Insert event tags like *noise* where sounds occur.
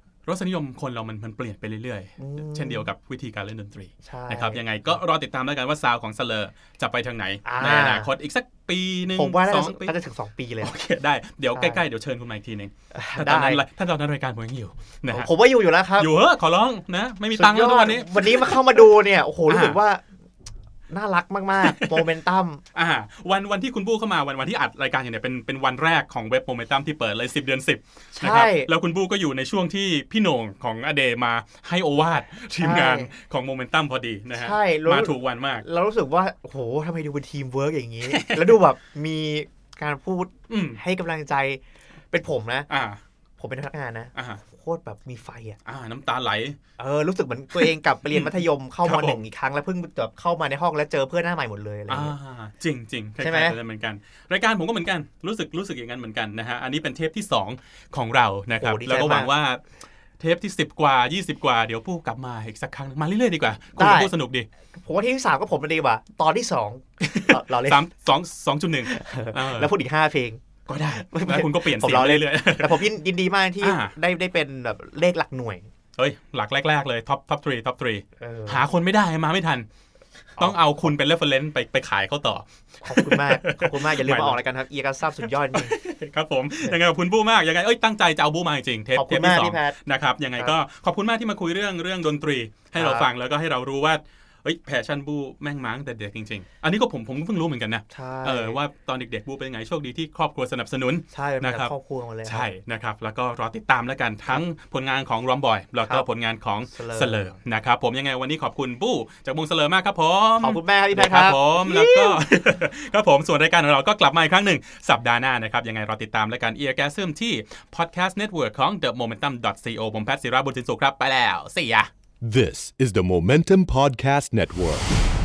รสนิยมคนเรามันมันเปลี่ยนไปเรื่อย อืม ๆ เช่นเดียวกับวิธีการเล่นดนตรี ใช่ นะครับยังไงก็รอติดตามแล้วกันว่าซาวของเสลอร์จะไปทางไหน อ่า ในอนาคตอีกสักปีหนึ่ง ผมว่าน่า ส จะ องปี น่าจะถึงสองปีเลย โอเคได้เดี๋ยว ใช่ ใกล้ๆ เดี๋ยวเชิญคุณมาอีกทีหนึงถ้าต ได้ อนนั้นถ้าตอนนั้นรายการผมยังอยู่นะฮะ ผมว่าอยู่อยู่แล้วครับ อยู่เหอะขอร้องนะ ไม่มีตังค์แล้ว สุทุดยอดกวันนี้ วันนี้มาเข้ามาดูเนี่ยโอ้โห อ่า รู้สึกว่า น่ารักมากๆโมเมนตัม อ่าวันวันที่คุณบู้เข้ามาวันวันที่อัดรายการอยู่เนี่ยเป็นเป็นวันแรกของเว็บโมเมนตัมที่เปิดเลย 10 เดือน 10นะครับ ใช่ แล้วคุณบู้ก็อยู่ในช่วงที่พี่โหน่งของอเดมาให้โอวาดทีมงาน ใช่ ของโมเมนตัมพอดีนะฮะ ใช่แล้ว มาถูกวันมาก เรารู้สึกว่าโอ้โหทำไมดูเป็นทีมเวิร์กอย่างนี้ แล้วดูแบบมีการพูด อืม ให้กำลังใจ เป็นผมนะ อ่า ผมเป็นพนักงานนะ อ่า โคตรแบบมีไฟอ่ะ อ่าน้ำตาไหล เออรู้สึกเหมือนตัวเองกลับไปเรียนมัธยมเข้า ครั มา บผม หนึ่งอีกครั้งแล้วเพิ่งแบบเข้ามาในห้องแล้วเจอเพื่อนหน้าใหม่หมดเลยอะไรอ อ่า ย่างเงี้ย จริงจริงๆคล้ายๆ ใช่ไหม กันเหมือนกันรายการผมก็เหมือนกันรู้สึกรู้สึกอย่างนั้นเหมือนกันนะฮะอันนี้เป็นเทปที่ 2 ของเรานะครับ โอ้ดีใจ แล้วก็หวัง มาก ว่าเทปที่ 10 กว่า 20 กว่าเดี๋ยวปู้กลับมาอีกสักครั้งมาเรื่อยๆดีกว่าคุยกับ ได้ ปู้สนุกดี ผมว่าที่ที่สามก็ผมมันดีกว่า ตอนที่ *laughs* สองเราเราเล่น สามสองสองจุดหนึ่ง แล้วพูดอีกห้าเพลง ก็ได้แล้วคุณก็เปลี่ยน ผม เสีย ล้ ง อเล่น เรื่อย แต่ผมยินยินดีมากที่ อ่า ได้ได้เป็นแบบเลขหลักหน่วย ๆเฮ้ย หลักแรก ๆ เลยท็อปท็อปทรีท็อปทรี เออ หาคนไม่ได้มาไม่ทัน ต้องเอาคุณเป็นเรฟเฟอร์เรนซ์ไปไปขายเขาต่อ ขอบคุณมาก *laughs* ขอบคุณมาก อย่าลืมมาออกรายการครับ เอียกันซับสุดยอดจริง ครับ *laughs* ผม ยังไงขอบคุณบู้มาก ยังไงเอ้ยตั้งใจจะเอาบู้มาจริงๆเทป ขอบ เท คุ ป ณ ที่ มาก สอ พี่ ง แพทย์ นะครับ ยังไงก็ขอบคุณมากที่มาคุยเรื่องเรื่องดนตรี ให้เรา ครับ ฟังแล้วก็ให้เรารู้ว่าเอ้ยแพชชั่นบู้แม่งมั้งแต่เด็กจริง ๆ อันนี้ก็ผมผมก็เพิ่งรู้เหมือนกันนะ ใช่ เออว่าตอนเด็กๆบู้เป็นยังไงโชคดีที่ครอบครัวสนับสนุน ใช่เป็น นะครับ ครอบครัวหมาเลย ใช่นะครับ แล้วก็รอติดตามแล้วกันทั้งผลงานของรอมบอย แล้วก็ ครับ ผลงานของ เสลอ เสลอนะครับ ผมยังไงวันนี้ขอบคุณบู้จากวงเสลอมากครับผม ขอบคุณแม่ครับพี่แพทย์ ค ค รั รั บบ ผมแล้วก็ *laughs* ครับผมส่วนรายการของเราก็กลับมาอีกครั้งหนึ่ง สัปดาห์หน้านะครับ ยังไงรอติดตามแล้วกัน e a r g a s m ที่ podcast network ของ the momentum co ผมแพทย์ศิราบุญจินสุขครับไปแล้วสี่อะ This is the Momentum Podcast Network,